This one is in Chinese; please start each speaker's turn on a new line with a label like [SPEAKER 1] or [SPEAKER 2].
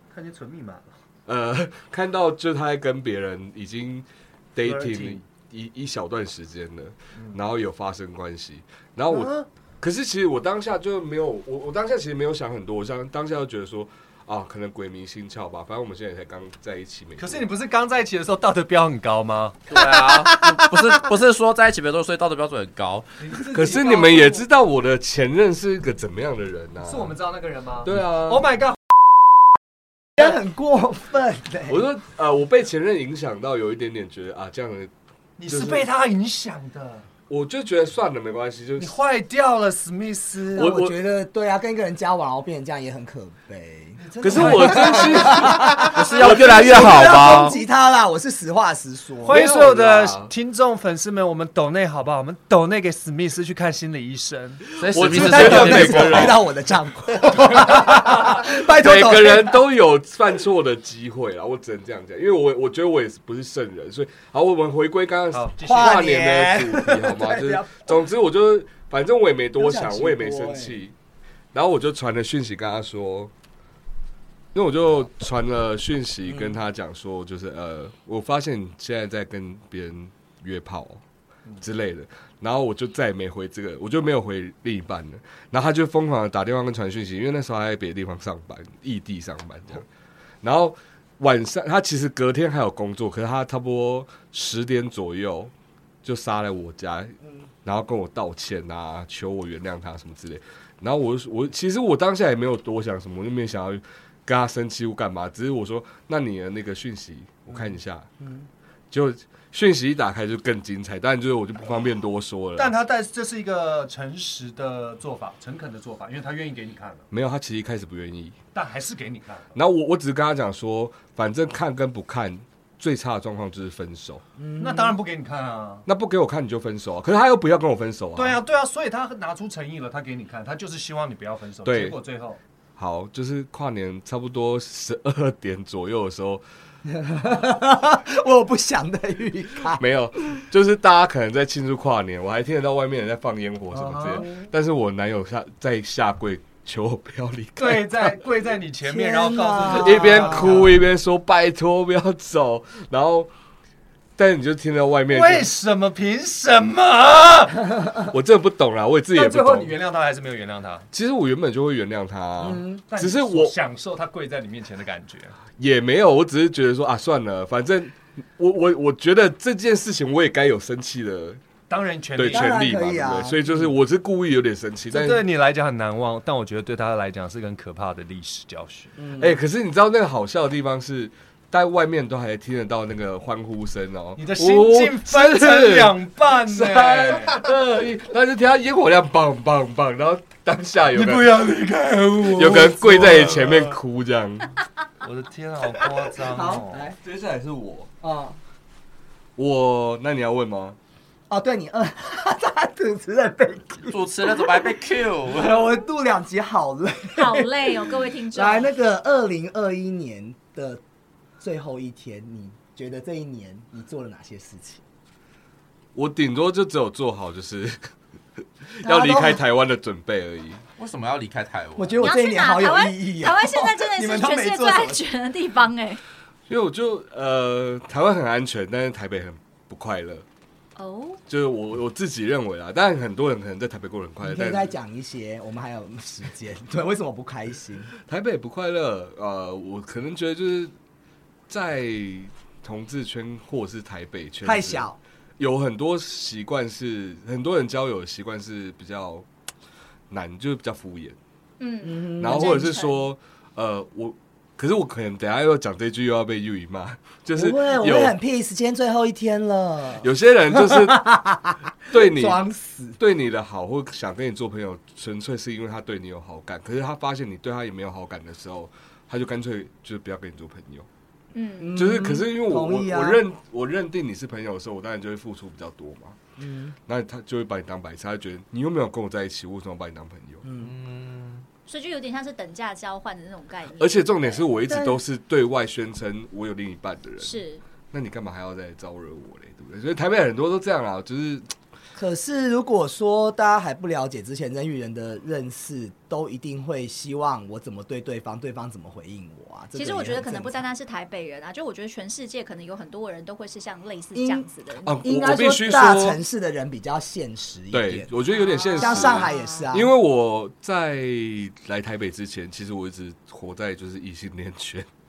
[SPEAKER 1] 看见存密码了。
[SPEAKER 2] 呃， 看到就他在跟别人已经
[SPEAKER 1] Flirting 嗯
[SPEAKER 2] dating 一一小段时间了，然后有发生关系，然后我，
[SPEAKER 1] 啊
[SPEAKER 2] 可是其实我当下就没有，我我当下其实没有想很多，我当当下就觉得说啊，可能鬼迷心窍吧，反正我们现在才刚在一起没多久，
[SPEAKER 1] 可是你不是刚在一起的时候道德标很高吗？
[SPEAKER 3] 对啊，不是 不是说在一起别多，所以道德标准很高。
[SPEAKER 2] 可是你们也知道我的前任是一个怎么样的人呐、啊？
[SPEAKER 1] 是我们知道那个人吗？
[SPEAKER 2] 对啊，
[SPEAKER 1] ，Oh my god！
[SPEAKER 4] 真的很过分的、
[SPEAKER 2] 我说呃，我被前任影响到，有一点点觉得啊，这样的，
[SPEAKER 1] 你
[SPEAKER 2] 就是
[SPEAKER 1] 是被他影响的，
[SPEAKER 2] 我就觉得算了，没关系，就
[SPEAKER 1] 你坏掉了，史密斯。
[SPEAKER 4] 但我
[SPEAKER 2] 我
[SPEAKER 4] 觉得对啊，跟一个人交往然后变成这样也很可悲。
[SPEAKER 2] 可是我真心，
[SPEAKER 3] 不是要越来越好
[SPEAKER 4] 不 要
[SPEAKER 3] 吗
[SPEAKER 4] 攻？击他啦，我是实话实说
[SPEAKER 1] 欢。迎所有的
[SPEAKER 2] 没有啦
[SPEAKER 1] 听众粉丝们，我们抖内好不好？我们抖内给史密斯去看心理医生。
[SPEAKER 3] 所以史密斯
[SPEAKER 2] 我知
[SPEAKER 3] 是
[SPEAKER 2] 道
[SPEAKER 3] 有
[SPEAKER 2] 有每
[SPEAKER 3] 点
[SPEAKER 2] 个人
[SPEAKER 4] 回到我的账户， 拜托
[SPEAKER 2] 每
[SPEAKER 4] 抖
[SPEAKER 2] 个
[SPEAKER 4] 内
[SPEAKER 2] 人都有犯错的机会啦，我只能这样讲，因为我我觉得我也是不是圣人，所以好，我们回归刚刚
[SPEAKER 1] 好继续
[SPEAKER 2] 跨年的主题好吗？
[SPEAKER 4] 对不
[SPEAKER 2] 就是
[SPEAKER 4] 要
[SPEAKER 2] 总之我就是反正我也没多想
[SPEAKER 4] 不要想直，播欸
[SPEAKER 2] 我也没生气，然后我就传了讯息跟他说。因为我就传了讯息
[SPEAKER 4] 嗯
[SPEAKER 2] 跟他讲说，就是呃，我发现你现在在跟别人约炮哦、
[SPEAKER 4] 嗯
[SPEAKER 2] 之类的，然后我就再也没回这个，我就没有回另一半了。然后他就疯狂的打电话跟传讯息，因为那时候他在别的地方上班，异地上班这样。然后晚上他其实隔天还有工作，可是他差不多十点左右就杀来我家，然后跟我道歉啊，求我原谅他什么之类。然后我就我其实我当下也没有多想什么，我就没想要跟他生气或干嘛，只是我说那你的那个讯息我看一下，就讯息一打开就更精彩，但就是我就不方便多说了。
[SPEAKER 1] 但他但这是一个诚实的做法，诚恳的做法，因为他愿意给你看了，
[SPEAKER 2] 没有，他其实一开始不愿意。
[SPEAKER 1] 但还是给你看了。
[SPEAKER 2] 然后我我只是跟他讲说，反正看跟不看，最差的状况就是分手。
[SPEAKER 1] 那当然不给你看啊。
[SPEAKER 2] 那不给我看你就分手啊，可是他又不要跟我分手啊。
[SPEAKER 1] 对啊，对啊，所以他拿出诚意了，他给你看，他就是希望你不要分手。
[SPEAKER 2] 对
[SPEAKER 1] 结果最后
[SPEAKER 2] 好，就是跨年差不多十二点左右的时候，
[SPEAKER 4] 我有不祥的预感。
[SPEAKER 2] 没有，就是大家可能在庆祝跨年，我还听得到外面人在放烟火什么之类的。
[SPEAKER 1] 啊
[SPEAKER 2] 但是我男友下在下跪求我不要离开，
[SPEAKER 1] 跪 在跪在你前面，
[SPEAKER 4] 天
[SPEAKER 1] 然后告诉
[SPEAKER 4] 哪
[SPEAKER 1] 你
[SPEAKER 2] 一边哭一边说拜托不要走，然后。但你就听到外面，
[SPEAKER 1] 为什么，凭什么？
[SPEAKER 2] 我真的不懂啦，我自己也
[SPEAKER 1] 但
[SPEAKER 2] 不
[SPEAKER 1] 最后
[SPEAKER 2] 懂
[SPEAKER 1] 你。原谅他还是没有原谅他？
[SPEAKER 2] 其实我原本就会原谅他啊、
[SPEAKER 1] 但
[SPEAKER 2] 只是
[SPEAKER 1] 嗯你
[SPEAKER 2] 我
[SPEAKER 1] 享受他跪在你面前的感觉。
[SPEAKER 2] 也没有，我只是觉得说啊，算了，反正我我我觉得这件事情我也该有生气的
[SPEAKER 1] 当然，权
[SPEAKER 2] 对
[SPEAKER 1] 利
[SPEAKER 4] 当然
[SPEAKER 2] 权利嘛，
[SPEAKER 4] 可以
[SPEAKER 2] 对
[SPEAKER 4] 啊
[SPEAKER 2] 不对？所以就是我是故意有点生气，但
[SPEAKER 1] 这对你来讲很难忘，但我觉得对他来讲是个很可怕的历史教训。
[SPEAKER 2] 哎、可是你知道那个好笑的地方是，在外面都还听得到那个欢呼声哦，
[SPEAKER 1] 你的心境分成两 半呢、
[SPEAKER 2] 三二一，然后就听到烟火量棒棒棒，然后当下有
[SPEAKER 1] 你不
[SPEAKER 2] 个
[SPEAKER 1] 要离开我，
[SPEAKER 2] 有个人跪在你前面哭这样。
[SPEAKER 1] 我的天啊，好夸张
[SPEAKER 4] 好，
[SPEAKER 5] 嗯
[SPEAKER 1] 哦！
[SPEAKER 4] 来，
[SPEAKER 2] 接下来是我，
[SPEAKER 4] 哦
[SPEAKER 2] 我那你要问吗？
[SPEAKER 4] 哦，对你二， 他主持人被
[SPEAKER 3] 主持人怎么还被 Q？
[SPEAKER 4] 我录两集好 累。
[SPEAKER 5] 好累哦，各位听众。
[SPEAKER 4] 来，那个二零二一年的最后一天，你觉得这一年你做了哪些事情？
[SPEAKER 2] 我顶多就只有做好就是 要离开台湾的准备而已。
[SPEAKER 3] 为什么要离开台湾？
[SPEAKER 4] 我觉得我
[SPEAKER 5] 你要
[SPEAKER 4] 这一
[SPEAKER 5] 去
[SPEAKER 4] 年
[SPEAKER 5] 哪？
[SPEAKER 4] 好
[SPEAKER 5] 台
[SPEAKER 4] 有
[SPEAKER 5] 湾
[SPEAKER 4] 意义啊！
[SPEAKER 5] 台湾现在 真
[SPEAKER 4] 你
[SPEAKER 5] 的
[SPEAKER 4] 们
[SPEAKER 5] 是
[SPEAKER 4] 都
[SPEAKER 5] 全
[SPEAKER 4] 没
[SPEAKER 5] 世界
[SPEAKER 4] 做
[SPEAKER 5] 最
[SPEAKER 4] 什么
[SPEAKER 5] 安全的地方哎。
[SPEAKER 2] 因为我就呃，台湾很安全，但是台北很不快乐。
[SPEAKER 5] 哦，
[SPEAKER 2] 就是我我自己认为啊，当然很多人可能在台北过得很快乐
[SPEAKER 4] 你，可以
[SPEAKER 2] 但
[SPEAKER 4] 再讲一些，我们还有时间。对，为什么不开心？
[SPEAKER 2] 台北不快乐。呃，我可能觉得就是在同志圈或者是台北圈
[SPEAKER 4] 太，小，
[SPEAKER 2] 有很多习惯是很多人交友的习惯是比较难，就是比较敷衍，
[SPEAKER 5] 嗯，
[SPEAKER 4] 嗯，
[SPEAKER 2] 然后或者是说呃我。可是我可能等一下又讲这句又要被玉姨骂，就是
[SPEAKER 4] 不会，我
[SPEAKER 2] 有
[SPEAKER 4] 会很 peace。今天最后一天了，
[SPEAKER 2] 有些人就是 对你
[SPEAKER 4] 装死。
[SPEAKER 2] 对你的好或想跟你做朋友，纯粹是因为他对你有好感。可是他发现你对他也没有好感的时候，他就干脆就是不要跟你做朋友。
[SPEAKER 5] 嗯，
[SPEAKER 2] 就是，可是因为我、
[SPEAKER 4] 同意
[SPEAKER 2] 我
[SPEAKER 4] 啊
[SPEAKER 2] 我认我认定你是朋友的时候，我当然就会付出比较多嘛。
[SPEAKER 4] 嗯
[SPEAKER 2] 那他就会把你当白痴，他就觉得你又没有跟我在一起，为什么把你当朋友？
[SPEAKER 4] 嗯，
[SPEAKER 5] 所以就有点像是等价交换的那种概念。
[SPEAKER 2] 而且重点是我一直都是对外宣称我有另一半的人，
[SPEAKER 5] 是
[SPEAKER 2] 那你干嘛还要再招惹我嘞？对不对？所以台北很多都这样啊，就是
[SPEAKER 4] 可是如果说大家还不了解之前人与人的认识，都一定会希望我怎么对对方，对方怎么回应我啊。这个
[SPEAKER 5] 其实我
[SPEAKER 4] 也
[SPEAKER 5] 觉得
[SPEAKER 4] 很
[SPEAKER 5] 可能不
[SPEAKER 4] 正常
[SPEAKER 5] 单单是台北人啊，就我觉得全世界可能有很多人都会是像类似这样子的人。
[SPEAKER 2] 啊，
[SPEAKER 4] 应
[SPEAKER 2] 我我
[SPEAKER 4] 该
[SPEAKER 2] 必须
[SPEAKER 4] 说
[SPEAKER 2] 说，
[SPEAKER 4] 大城市的人比较现实一
[SPEAKER 2] 对
[SPEAKER 4] 点，，
[SPEAKER 2] 我觉得有点现实。
[SPEAKER 4] 像上海也是啊。
[SPEAKER 2] 因为我在来台北之前，其实我一直活在就是异性恋圈，